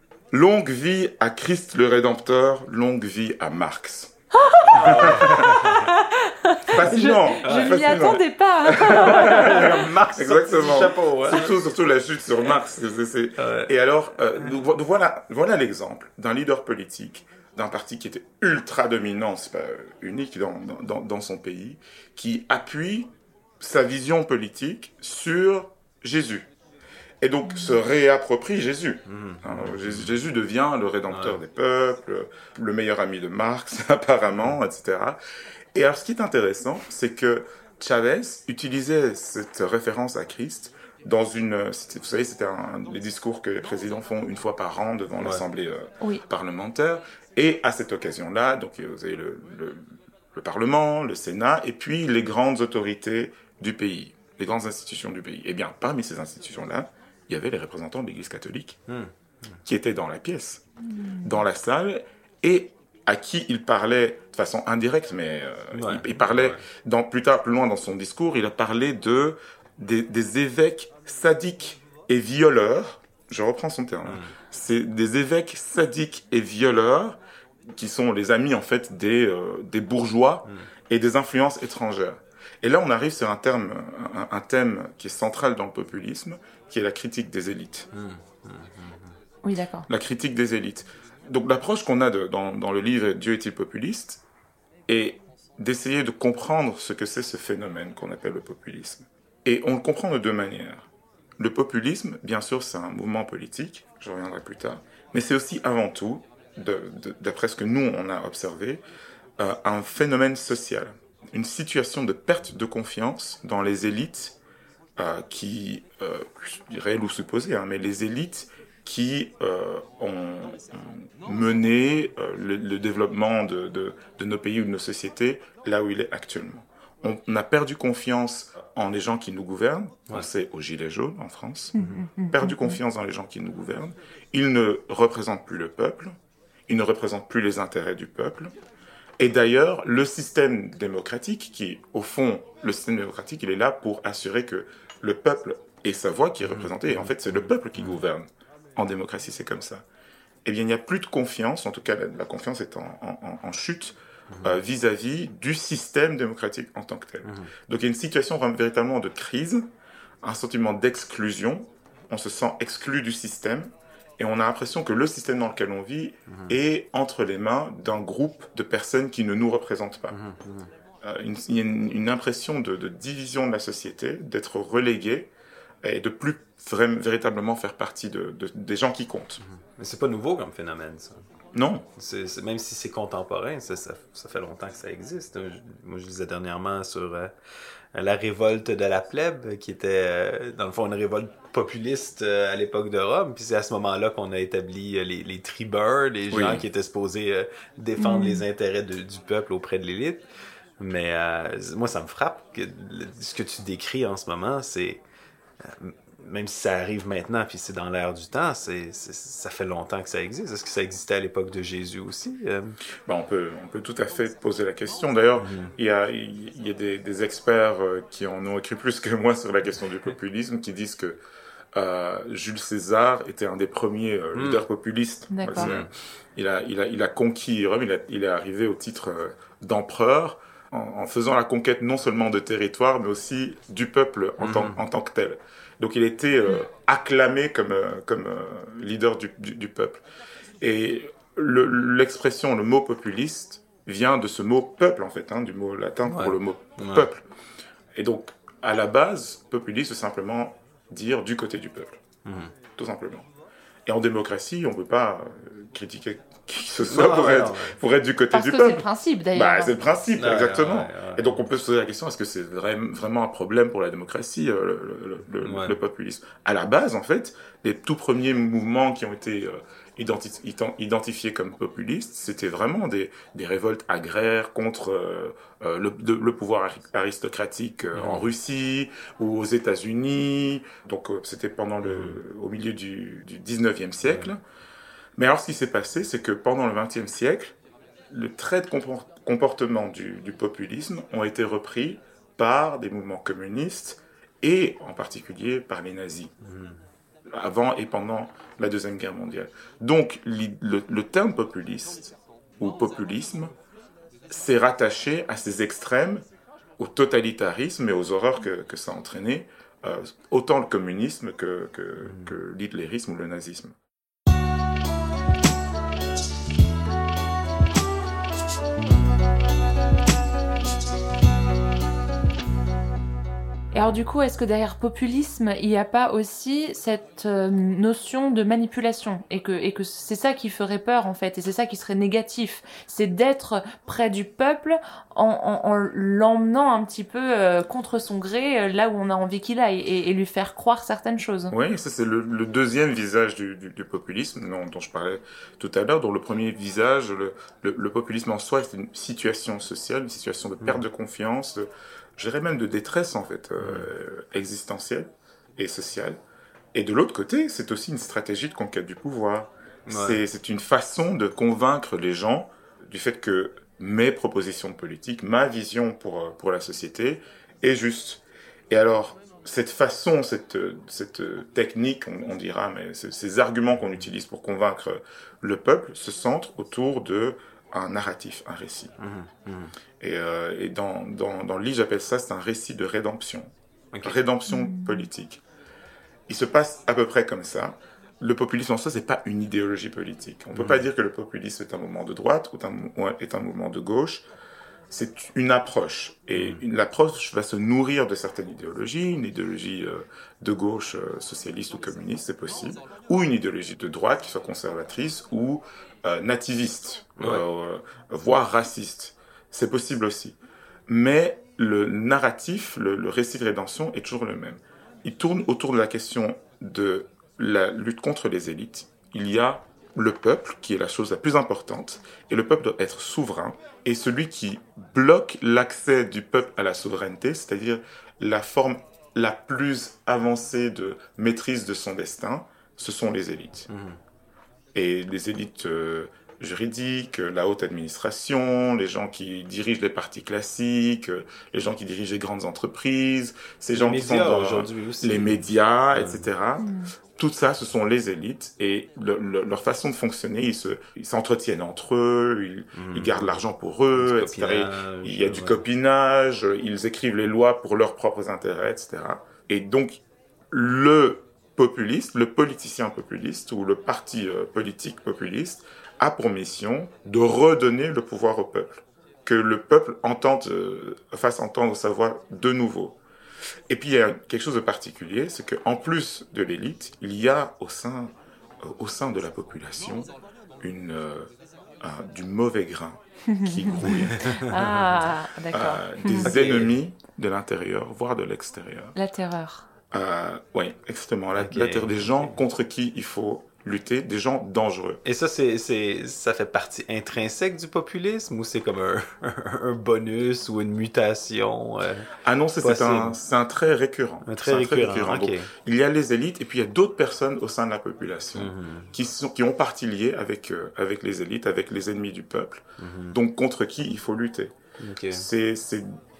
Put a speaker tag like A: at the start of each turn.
A: Longue vie à Christ le Rédempteur, longue vie à Marx.
B: fascinant. Je, ne m'y attendais pas.
A: Marx, exactement. Chapeau, surtout, surtout la chute sur Marx. Et alors, euh, voilà, voilà l'exemple d'un leader politique, d'un parti qui était ultra dominant, c'est pas unique dans, dans, dans son pays, qui appuie sa vision politique sur Jésus et donc se réapproprie Jésus. Mmh. Hein, Jésus devient le rédempteur des peuples, le meilleur ami de Marx apparemment, etc. Et alors ce qui est intéressant, c'est que Chavez utilisait cette référence à Christ dans une, vous savez, c'était les discours que les présidents font une fois par an devant l'Assemblée euh, parlementaire. Et à cette occasion-là, donc vous avez le, le, le Parlement, le Sénat, et puis les grandes autorités du pays, les grandes institutions du pays. Eh bien, parmi ces institutions-là, il y avait les représentants de l'Église catholique mmh. qui étaient dans la pièce, dans la salle, et à qui il parlait de façon indirecte, mais euh, il, parlait dans, plus tard, plus loin dans son discours, il a parlé de des, des évêques sadiques et violeurs. Je reprends son terme. Mmh. C'est des évêques sadiques et violeurs qui sont les amis en fait des, euh, des bourgeois mmh. et des influences étrangères. Et là, on arrive sur un, terme, un, un, thème qui est central dans le populisme, qui est la critique des élites. Mmh, mmh,
B: mmh, oui, d'accord.
A: La critique des élites. Donc l'approche qu'on a de, dans, dans, le livre Dieu est-il populiste? Est d'essayer de comprendre ce que c'est ce phénomène qu'on appelle le populisme. Et on le comprend de deux manières. Le populisme, bien sûr, c'est un mouvement politique, je reviendrai plus tard, mais c'est aussi avant tout, d'après ce que nous, on a observé, euh, un phénomène social, une situation de perte de confiance dans les élites qui, euh, réel ou supposé, hein, mais les élites qui euh, ont mené euh, le, le, développement de, de, de, nos pays ou de nos sociétés là où il est actuellement. On, on a perdu confiance en les gens qui nous gouvernent, ouais. pensez aux Gilets jaunes en France, mmh, perdu confiance dans les gens qui nous gouvernent, ils ne représentent plus le peuple, ils ne représentent plus les intérêts du peuple, et d'ailleurs, le système démocratique, qui, au fond, le système démocratique, il est là pour assurer que le peuple ait sa voix qui est représentée. Et en fait, c'est le peuple qui gouverne. En démocratie, c'est comme ça. Eh bien, il n'y a plus de confiance, en tout cas, la, la confiance est en, en, en chute euh, vis-à-vis -vis du système démocratique en tant que tel. Donc, il y a une situation véritablement de crise, un sentiment d'exclusion. On se sent exclu du système et on a l'impression que le système dans lequel on vit mmh. est entre les mains d'un groupe de personnes qui ne nous représentent pas. Mmh. Euh, une, il y a une, une impression de, de, division de la société, d'être relégué et de plus véritablement faire partie de, des gens qui comptent.
C: Mais c'est pas nouveau comme phénomène, ça.
A: Non.
C: même si c'est contemporain, ça, ça, fait longtemps que ça existe. Moi, je disais dernièrement sur euh, la révolte de la plèbe, qui était, euh, dans le fond, une révolte populiste euh, à l'époque de Rome. Puis c'est à ce moment-là qu'on a établi les, les tribeurs, les gens qui étaient supposés défendre mm. les intérêts du peuple auprès de l'élite. Mais moi, ça me frappe que ce que tu décris en ce moment, c'est même si ça arrive maintenant, puis c'est dans l'air du temps, c'est, ça fait longtemps que ça existe. Est-ce que ça existait à l'époque de Jésus aussi?
A: Euh? Ben, on, peut, on peut tout à fait poser la question. D'ailleurs, mhm. il y a, il y a des, des, experts euh, qui en ont écrit plus que moi sur la question du populisme, qui disent que euh, Jules César était un des premiers euh, mhm. leaders populistes. Il a, il, a, il a conquis Rome, il, a, il est arrivé au titre d'empereur en, en, faisant la conquête non seulement de territoire, mais aussi du peuple en, tant, mhm. en tant que tel. Donc il était euh, acclamé comme, euh, comme euh, leader du, du, peuple. Et l'expression, le, mot populiste vient de ce mot peuple, en fait, hein, du mot latin pour le mot peuple. Et donc, à la base, populiste, c'est simplement dire du côté du peuple. Mhm. Tout simplement. Et en démocratie, on ne peut pas critiquer qui que ce soit pour, être, pour être du côté du peuple.
B: C'est le principe d'ailleurs.
A: Bah, c'est le principe, exactement. Et donc on peut se poser la question est-ce que c'est vraiment un problème pour la démocratie, euh, le, le, populisme? À la base, en fait, les tout premiers mouvements qui ont été euh, identifiés comme populistes, c'était vraiment des, des, révoltes agraires contre euh, euh le, le, pouvoir aristocratique en Russie ou aux États-Unis. Donc c'était pendant le, au milieu du, du 19e siècle. Mais alors, ce qui s'est passé, c'est que pendant le XXe siècle, le trait de comportement du, populisme ont été repris par des mouvements communistes et en particulier par les nazis, hmm. Avant et pendant la Deuxième Guerre mondiale. Donc, le, terme populiste ou populisme s'est rattaché à ces extrêmes, au totalitarisme et aux horreurs que, ça a entraîné, euh, autant le communisme que, que l'hitlérisme ou le nazisme.
B: Et alors du coup, est-ce que derrière populisme, il n'y a pas aussi cette euh, notion de manipulation et que, et que c'est ça qui ferait peur en fait, et c'est ça qui serait négatif, c'est d'être près du peuple en, en, en l'emmenant un petit peu euh, contre son gré euh, là où on a envie qu'il aille et, et, lui faire croire certaines choses.
A: Oui, ça c'est le, le, deuxième visage du, du, du populisme dont, je parlais tout à l'heure, dont le premier visage, le, le, populisme en soi, c'est une situation sociale, une situation de perte de confiance, je dirais même de détresse en fait euh, existentielle et sociale. Et de l'autre côté, c'est aussi une stratégie de conquête du pouvoir. C'est une façon de convaincre les gens du fait que mes propositions politiques, ma vision pour, euh, pour la société est juste. Et alors, cette façon, cette, cette technique, on, dira, mais ces arguments qu'on utilise pour convaincre le peuple se centrent autour de un narratif, un récit. Mmh, mmh. Et, euh, et, dans, dans, dans le livre, j'appelle ça, c'est un récit de rédemption. Rédemption mmh. politique. Il se passe à peu près comme ça. Le populisme en soi, c'est pas une idéologie politique. On peut pas dire que le populisme est un mouvement de droite ou un, est un mouvement de gauche. C'est une approche. Et l'approche va se nourrir de certaines idéologies. Une idéologie euh, de gauche, euh, socialiste ou communiste, c'est possible. Ou une idéologie de droite qui soit conservatrice ou euh, nativiste, voire raciste. C'est possible aussi. Mais le narratif, le, récit de rédemption est toujours le même. Il tourne autour de la question de la lutte contre les élites. Il y a le peuple qui est la chose la plus importante, et le peuple doit être souverain, et celui qui bloque l'accès du peuple à la souveraineté, c'est-à-dire la forme la plus avancée de maîtrise de son destin, ce sont les élites. Mmh et les élites euh, juridiques, la haute administration, les gens qui dirigent les partis classiques, les gens qui dirigent les grandes entreprises, ces gens qui sont dans les médias, etc. Tout ça, ce sont les élites et leur façon de fonctionner, ils se, ils s'entretiennent entre eux, ils, mm. ils gardent l'argent pour eux, etc. Il y a du copinage, ils écrivent les lois pour leurs propres intérêts, etc. Et donc, le populiste, le politicien populiste ou le parti euh, politique populiste a pour mission de redonner le pouvoir au peuple, que le peuple entende, euh, fasse entendre sa voix de nouveau. Et puis il y a quelque chose de particulier, c'est qu'en plus de l'élite, il y a au sein, euh, au sein de la population une, euh, un- du mauvais grain qui grouille.
B: Ah, d'accord.
A: Euh, des ennemis de l'intérieur, voire de l'extérieur.
B: La terreur.
A: Euh, oui, exactement. La,
C: Ok.
A: la terre des gens contre qui il faut lutter, des gens dangereux.
C: Et ça, c'est, c'est, ça fait partie intrinsèque du populisme ou c'est comme un, un bonus ou une mutation euh,
A: Ah non, c'est un, c'est un trait récurrent.
C: Un trait récurrent.
A: Donc, il y a les élites et puis il y a d'autres personnes au sein de la population
C: Mhm,
A: qui, sont, qui ont partie liée avec, euh, avec les élites, avec les ennemis du peuple,
C: mhm.
A: donc contre qui il faut lutter? Ces, ces